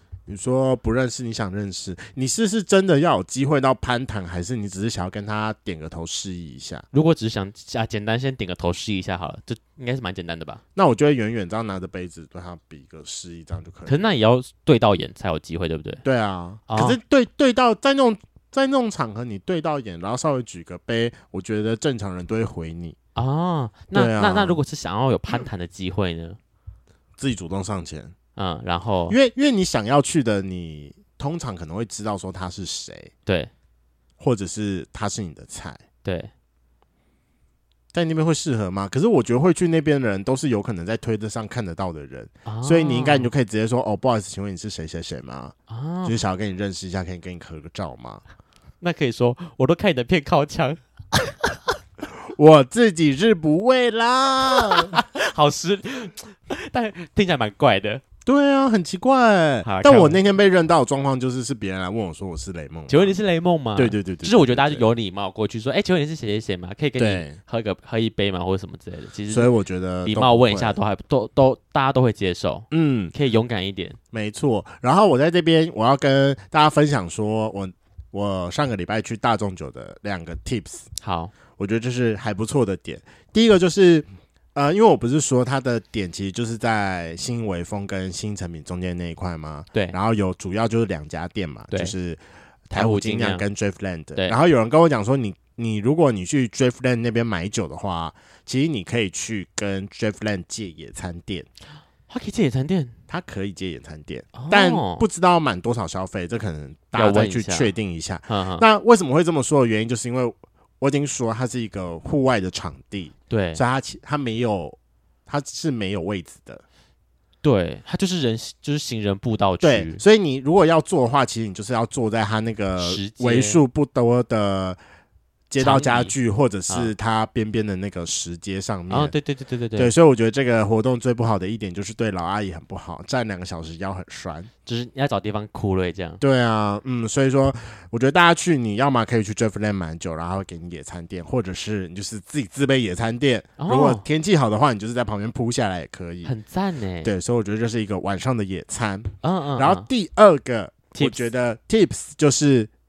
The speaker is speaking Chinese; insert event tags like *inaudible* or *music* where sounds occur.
你说不认识，你想认识，你是是真的要有机会到攀谈，还是你只是想要跟他点个头示意一下？如果只是想啊简单先点个头试一下好了，这应该是蛮简单的吧？那我就会远远这样拿着杯子对他比个示意，这样就可以了可。是那也要对到眼才有机会，对不对？对啊，哦可是对对到在那种在那种场合，你对到眼，然后稍微举个杯，我觉得正常人都会回你，哦，那、对啊那那如果是想要有攀谈的机会呢？自己主动上前，嗯，然后因为因为你想要去的，你通常可能会知道说他是谁，对或者是他是你的菜，对，在那边会适合吗？可是我觉得会去那边的人都是有可能在推特上看得到的人，哦所以你应该你就可以直接说哦，不好意思，请问你是谁谁谁吗？啊就，是想要跟你认识一下，可以跟你合个照吗？那可以说我都看你的片靠墙， *laughs* 我自己是不会啦。好失，但听起来蛮怪的。 *laughs* 对啊，很奇怪好。但看我我那天被认到的状况就是，是别人来问我说我是雷梦。请问你是雷梦吗？对对对对，就是我觉得大家对就有礼貌过去说，哎、请问你是谁谁谁吗？可以跟你对，喝个喝一杯吗，或者什么之类的。其所实以我觉得礼都貌不问一会下。都还都都大家都会接受，嗯，可以勇敢一点。没错。然后我在这边，我要跟大家分享说，我我上个礼拜去大众酒的两个 tips，好，我觉得这是还不错的点。第一个就是。呃，因为我不是说它的点其实就是在新微风跟新成品中间那一块吗？对然后有主要就是两家店嘛，哎对就是台台虎虎精精酿酿跟 Driftland。对然后有人跟我讲说你，你如果你去 Driftland 那边买酒的话，其实你可以去跟 Driftland 借野餐垫，他可以借野餐店，它可以借野餐垫，哦但不知道满多少消费，这可能大要家再问一去下确定一下。嗯嗯那为什么会这么说的原因，就是因为我已经说它是一个户外的场地，对所以它其它没有它是没有位置的。对，他就是人就是行人步道区，对，所以你如果要做的话，其实你就是要坐在他那个石阶为数不多的街道家具，或者啊是他边边的那个石阶上面。啊，对对对对对对，，所以我觉得这个活动最不好的一点就是对老阿姨很不好，站两个小时腰很酸。就是要找地方哭了这样。对啊，嗯，所以说我觉得大家去，你要么可以去 Jeffland 买酒，然后给你野餐垫，或者是你就是自己自备野餐垫。哦如果天气好的话，你就是在旁边铺下来也可以。很赞呢，，对，所以我觉得这是一个晚上的野餐。嗯嗯，然后嗯第二个，我 Tips 觉得 tips 就是，因